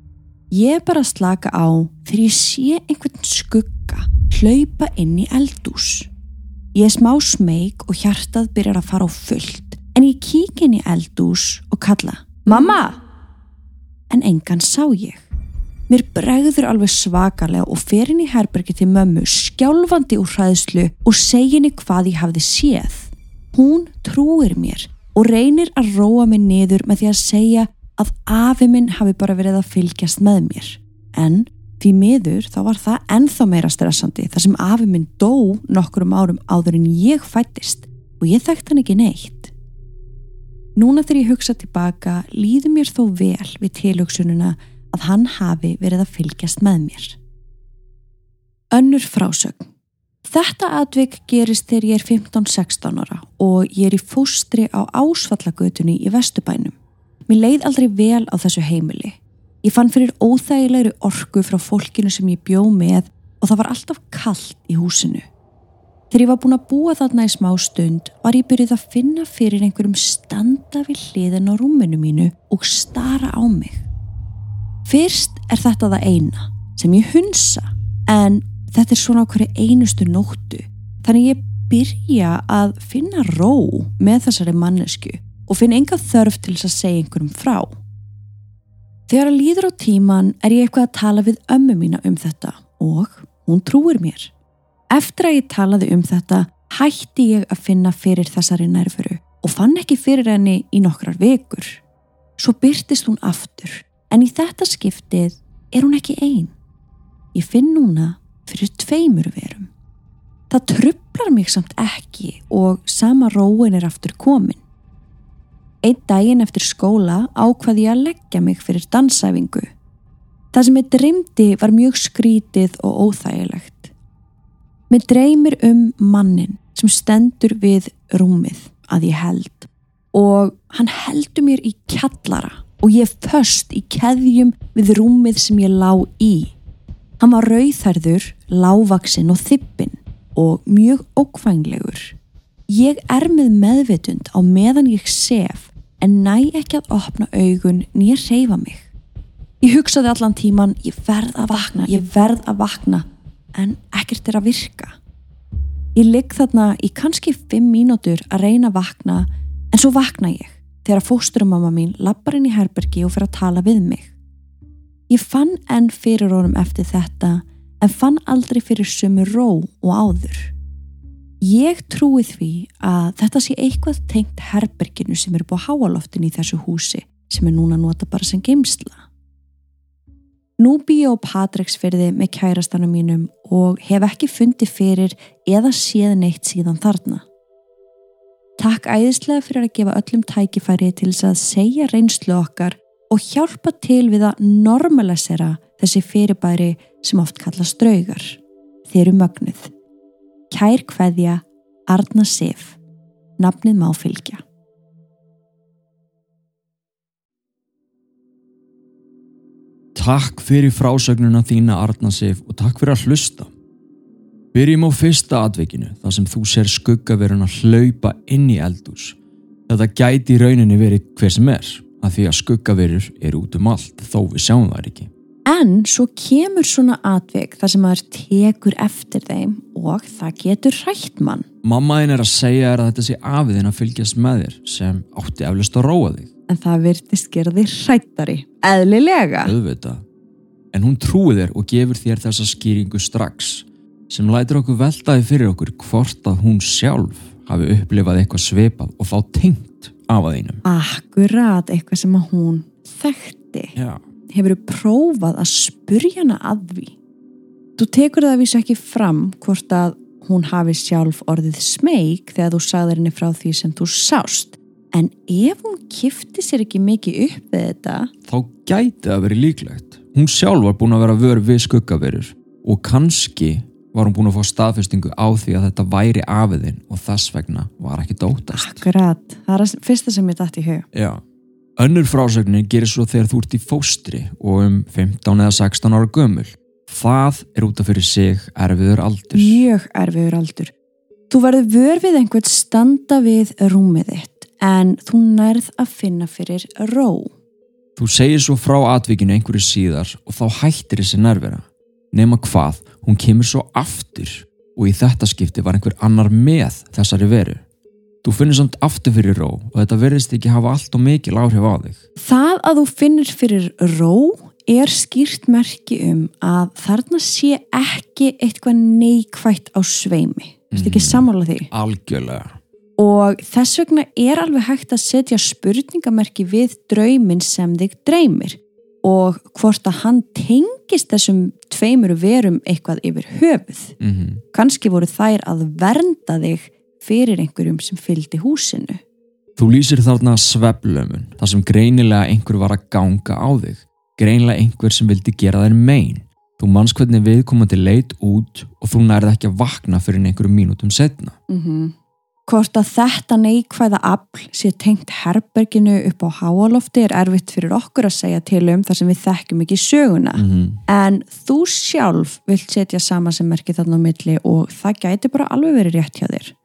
Ég bara slaka á þegar ég sé einhvern skugga hlaupa inn í eldús. Ég er smá smeg og hjartað byrjar að fara á fullt en ég kík inn í eldús og kalla Mamma! En engan sá ég. Mér bregður alveg svakalega og fer inn í herbergi til mömmu skjálfandi úr hræðslu og segi henni hvað ég hafði séð. Hún trúir mér og reynir að róa mig niður með því að segja að afi minn hafi bara verið að fylgjast með mér. En því miður þá var það ennþá meira stressandi þar sem afi minn dó nokkurum árum áður en ég fættist og ég þekkt hann ekki neitt. Núna þegar ég hugsa tilbaka líður mér þó vel við tilhugsununa að hann hafi verið að fylgjast með mér. Önnur frásögn. Þetta atvik gerist þegar ég er 15-16 ára og ég er í fóstri á ásfallagötunni í Vestubænum. Mér leið aldrei vel á þessu heimili. Ég fann fyrir óþægilegri orku frá fólkinu sem ég bjó með og það var alltaf kallt í húsinu. Þegar ég var búin að búa þarna í smá stund var ég byrjuð að finna fyrir einhverjum standa við hliðin á rúminu mínu og stara á mig. Fyrst er þetta það eina sem ég hunsa en þetta er svona okkur einustu nóttu þannig ég byrja að finna ró með þessari mannesku og finna enga þörf til þess að segja einhverjum frá. Þegar að líður á tíman er ég eitthvað að tala við ömmu mína um þetta og hún trúir mér. Eftir að ég talaði um þetta hætti ég að finna fyrir þessari nærfuru og fann ekki fyrir henni í nokkrar vekur. Svo byrtist hún aftur en í þetta skiptið er hún ekki einn. Ég finn núna fyrir tveimur verum. Það trublar mig samt ekki og sama róin er aftur komin. Einn daginn eftir skóla ákvaði ég að leggja mig fyrir dansæfingu. Það sem ég dreymdi var mjög skrítið og óþægilegt. Mér dreymir um mannin sem stendur við rúmið að ég held og hann heldur mér í kjallara og ég föst í keðjum við rúmið sem ég lá í. Hann var rauðherður, lávaksinn og þippin og mjög ókvænglegur. Ég er með meðvitund á meðan ég sef en næ ekki að opna augun nýja reyfa mig. Ég hugsaði allan tíman, ég verð að vakna, ég verð að vakna, en ekkert er að virka. Ég ligg þarna í kannski fimm mínútur að reyna að vakna, en svo vakna ég þegar fósturumamma mín lappar inn í herbergi og fyrir að tala við mig. Ég fann enn fyrir honum eftir þetta, en fann aldrei fyrir sömu ró og áður. Ég trúi því að þetta sé eitthvað tengt herberginu sem er búið háaloftin í þessu húsi sem er núna nota bara sem geimsla. Nú bý ég á Patreksfyrði með kærastanum mínum og hef ekki fundið fyrir eða séð neitt síðan þarna. Takk æðislega fyrir að gefa öllum tækifæri til þess að segja reynslu okkar og hjálpa til við að normalisera þessi fyrirbæri sem oft kallast draugar. Þeir eru mögnuð. Kær hveðja Arna Sif. Nafnið má fylgja. Takk fyrir frásögnuna þína Arnarsif og takk fyrir að hlusta. Byrjum á fyrsta atveikinu þar sem þú sér skuggaverun að hlaupa inn í eldús. Þetta gæti í rauninni verið hver sem er, að því að skuggaverur eru út um allt þó við sjáum það ekki. En svo kemur svona atveik þar sem maður tekur eftir þeim og það getur hrætt mann. Mammaðin er að segja þér að þetta sé afiðin að fylgjast með þér sem átti eflust að róa þig. En það virtist gera þig hrættari. Eðlilega. Auðvitað. En hún trúi þér og gefur þér þessa skýringu strax sem lætur okkur veltaði fyrir okkur hvort að hún sjálf hafi upplifað eitthvað svipað og þá tengt af að einum. Akkurat eitthvað sem að hún þekkti. Já. Hefur þú prófað að spurja hana að því? Þú tekur það að vísa ekki fram hvort að hún hafi sjálf orðið smeg þegar þú sagðir henni frá því sem þú sást. En ef hún kifti sér ekki mikið upp við þetta, Þá gæti það verið líklegt. Hún sjálf var búin að vera vör við skuggaverur og kannski var hún búin að fá staðfestingu á því að þetta væri afiðin og þess vegna var ekki dótast. akkurat, það er fyrsta sem ég dætt í hug. Já. Önnur frásögnin gerir svo þegar þú ert í fóstri og um 15 eða 16 ára gömul. Það er út af fyrir sig erfiður aldur. Mjög erfiður aldur. Þú verður vör við einhvern standa við rúmið þitt en þú nærð að finna fyrir ró. Þú segir svo frá atvikinu einhverju síðar og þá hættir þessi nærvera. Nema hvað, hún kemur svo aftur og í þetta skipti var einhver annar með þessari veru. Þú finnir samt aftur fyrir ró og þetta verðist ekki hafa allt og mikil áhrif á þig. Það að þú finnir fyrir ró er skýrt merki um að þarna sé ekki eitthvað neikvætt á sveimi. Þú veist ekki sammála því? Algjörlega. Og þess vegna er alveg hægt að setja spurningamerki við draumin sem þig dreymir og hvort að hann tengist þessum tveimur verum eitthvað yfir höfuð. Mm Kanski voru þær að vernda þig fyrir einhverjum sem fylgdi húsinu. Þú lýsir þarna sveflömun, þar sem greinilega einhver var að ganga á þig. Greinilega einhver sem vildi gera þér mein. Þú manns hvernig viðkomandi leit út og þú nærði ekki að vakna fyrir einhverjum mínútum setna. Mm Hvort að þetta neikvæða afl sé tengt herberginu upp á háalofti er erfitt fyrir okkur að segja til um þar sem við þekkjum ekki söguna. Mm En þú sjálf vilt setja sama sem merki þarna á milli og það gæti bara alveg verið rétt hjá þér.